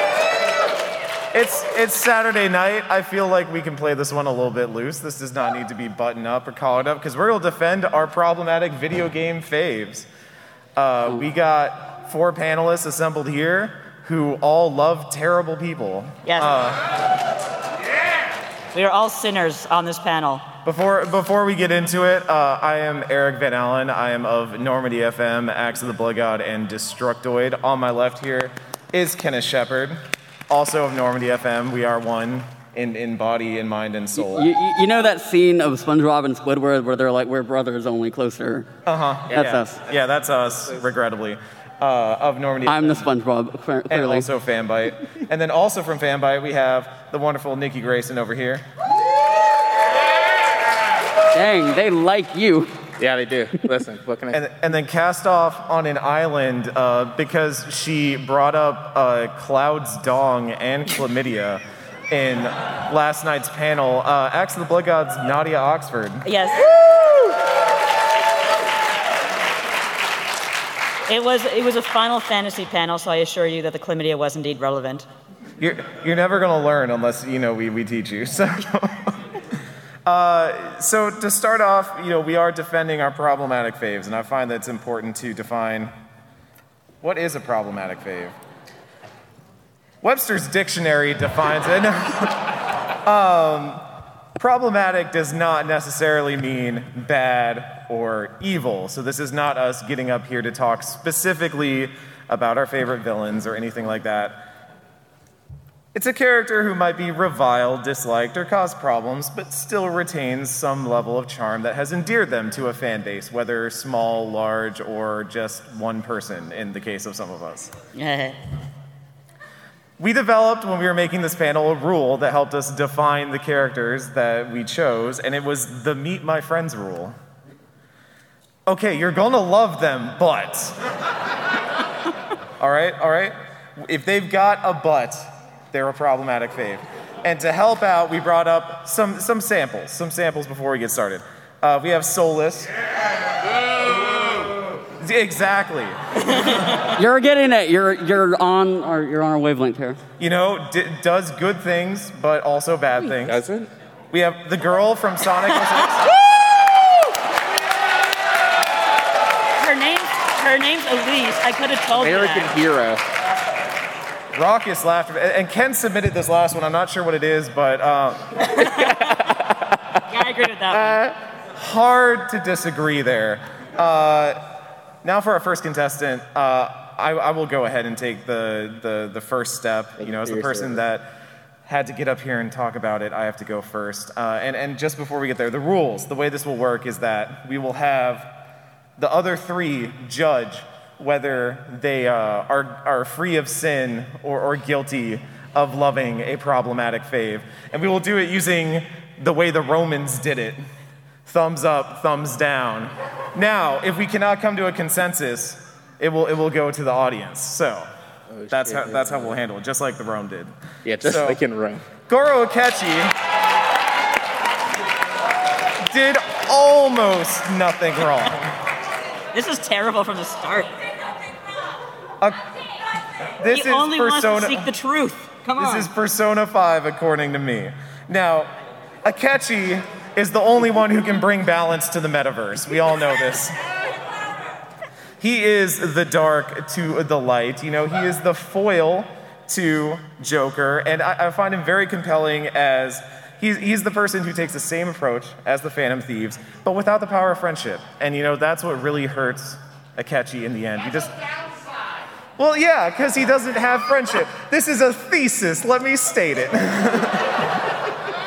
It's it's Saturday night. I feel like we can play this one a little bit loose. This does not need to be buttoned up or collared up because we're going to defend our problematic video game faves. Uh, we got four panelists assembled here who all love terrible people. Yes. We are all sinners on this panel. Before before we get into it, uh, I am Eric Van Allen. I am of Normandy FM, Axe of the Blood God, and Destructoid. On my left here is Kenneth Shepard, also of Normandy FM. We are one in, in body, in mind, and soul. You, you- you know that scene of SpongeBob and Squidward where they're like, we're brothers, only closer? Uh huh. That's yeah. us. Yeah, that's us. Regrettably, uh, of Normandy. I'm the SpongeBob, clear- and clearly. also Fanbyte. and then also from Fanbyte, we have the wonderful Nikki Grayson over here. Dang, they like you. Yeah, they do. Listen, what can I And, and then cast off on an island uh, because she brought up uh, Cloud's dong and chlamydia in last night's panel. Uh, Axe of the Blood Gods, Nadia Oxford. Yes. It was it was a Final Fantasy panel, so I assure you that the chlamydia was indeed relevant. You're, you're never going to learn unless, you know, we, we teach you. So, uh, so to start off, you know, we are defending our problematic faves, and I find that it's important to define what is a problematic fave. Webster's dictionary defines it. um, problematic does not necessarily mean bad or evil. So this is not us getting up here to talk specifically about our favorite villains or anything like that. It's a character who might be reviled, disliked, or cause problems, but still retains some level of charm that has endeared them to a fan base, whether small, large, or just one person in the case of some of us. We developed, when we were making this panel, a rule that helped us define the characters that we chose, and it was the meet my friends rule. Okay, you're gonna love them, but. all right, all right? If they've got a butt, they're a problematic fave. And to help out, we brought up some, some samples, some samples before we get started. Uh, we have Solus. Exactly. You're getting it. You're, you're, on, our, you're on our wavelength here. You know, d- does good things, but also bad things. doesn't? We have the girl from Sonic. Her name her name's Elise. I could have told you American hero. Raucous laughter. And and Ken submitted this last one. I'm not sure what it is, but uh, Yeah, I agree with that one. hard to disagree there. Uh, now for our first contestant, uh, I, I will go ahead and take the, the, the first step. You know, as the person service. that had to get up here and talk about it, I have to go first. Uh, and, and just before we get there, the rules, the way this will work is that we will have the other three judge whether they uh, are, are free of sin or, or guilty of loving a problematic fave. And we will do it using the way the Romans did it thumbs up, thumbs down. Now, if we cannot come to a consensus, it will, it will go to the audience. So that's, shit. how, that's how we'll handle it, just like the Rome did. Yeah, just So- like in Rome. Goro Akechi did almost nothing wrong. This is terrible from the start. This he is only wants Persona. to seek the truth. Come on. This is Persona 5, according to me. Now, Akechi is the only one who can bring balance to the metaverse. We all know this. He is the dark to the light. You know, he is the foil to Joker, and I, I find him very compelling as he's, he's the person who takes the same approach as the Phantom Thieves, but without the power of friendship. And you know, that's what really hurts Akechi in the end. He just well, yeah, because he doesn't have friendship. This is a thesis, let me state it.